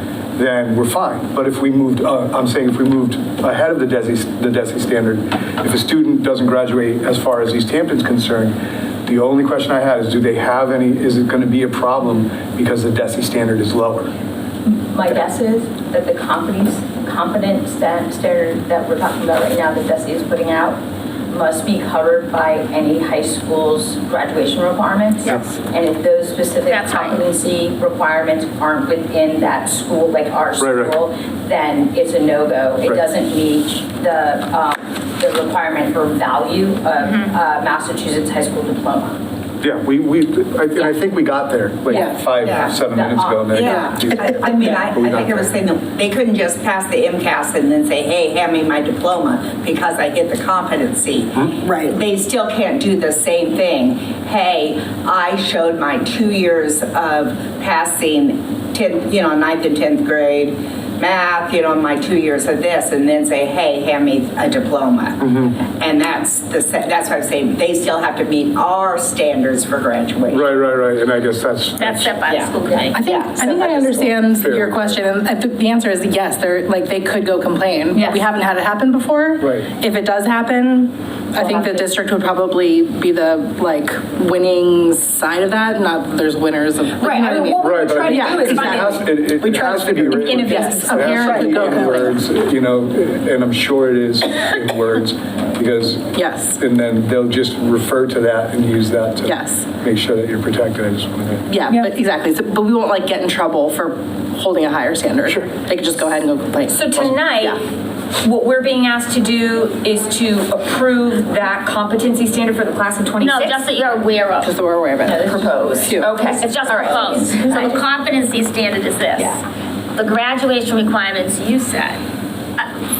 then we're fine. But if we moved, uh, I'm saying if we moved ahead of the DESI, the DESI standard, if a student doesn't graduate as far as East Hampton's concerned, the only question I had is, do they have any, is it going to be a problem because the DESI standard is lower? My guess is that the companies, competent sta- standard that we're talking about right now, that Desi is putting out, must be covered by any high school's graduation requirements. Yes. And if those specific That's right. competency requirements aren't within that school, like our Right, right. school, then it's a no-go. It Right. doesn't meet the, um, the requirement for value of Mm-hmm. uh, Massachusetts high school diploma. Yeah, we, we, I- and I think we got there Yeah. like five, seven Yeah. minutes ago. and I- Yeah, I I mean, I, I But we got think I there. was saying that they couldn't just pass the MCAS and then say, hey, hand me my diploma because I hit the competency. Right. They still can't do the same thing. Hey, I showed my two years of passing 10, you know, ninth and 10th grade math, you know, my two years of this, and then say, hey, hand me a diploma. And that's the, se- that's what I'm saying, they still have to meet our standards for graduation. Right, right, right, and I guess that's. That's set by the Yeah. school committee. I think, Yeah, I so think that I is- understand Fair. your question, and I think the answer is yes, they're, like, they could go complain. Yes. We haven't had it happen before. Right. If it does happen, I think the district would probably be the, like, winning side of that, not that there's winners of. Right, I mean, what Right, we're but trying to do it is has- find. It, it- We it try has to to be written. innovate. It has to Apparently, be go in ahead. words, you know, and I'm sure it is in words, because. Yes. And then they'll just refer to that and use that to. Yes. Make sure that you're protected, I just wanted to. Yeah, but exactly, So- but we won't, like, get in trouble for holding a higher standard. Sure. They could just go ahead and go complain. So tonight, what we're being asked to do is to approve that competency standard for the class of 26? No, just that you're aware of. Just so we're aware of it. Proposed, okay. It's just All right. proposed. So the competency standard is this. The graduation requirements you set. uh,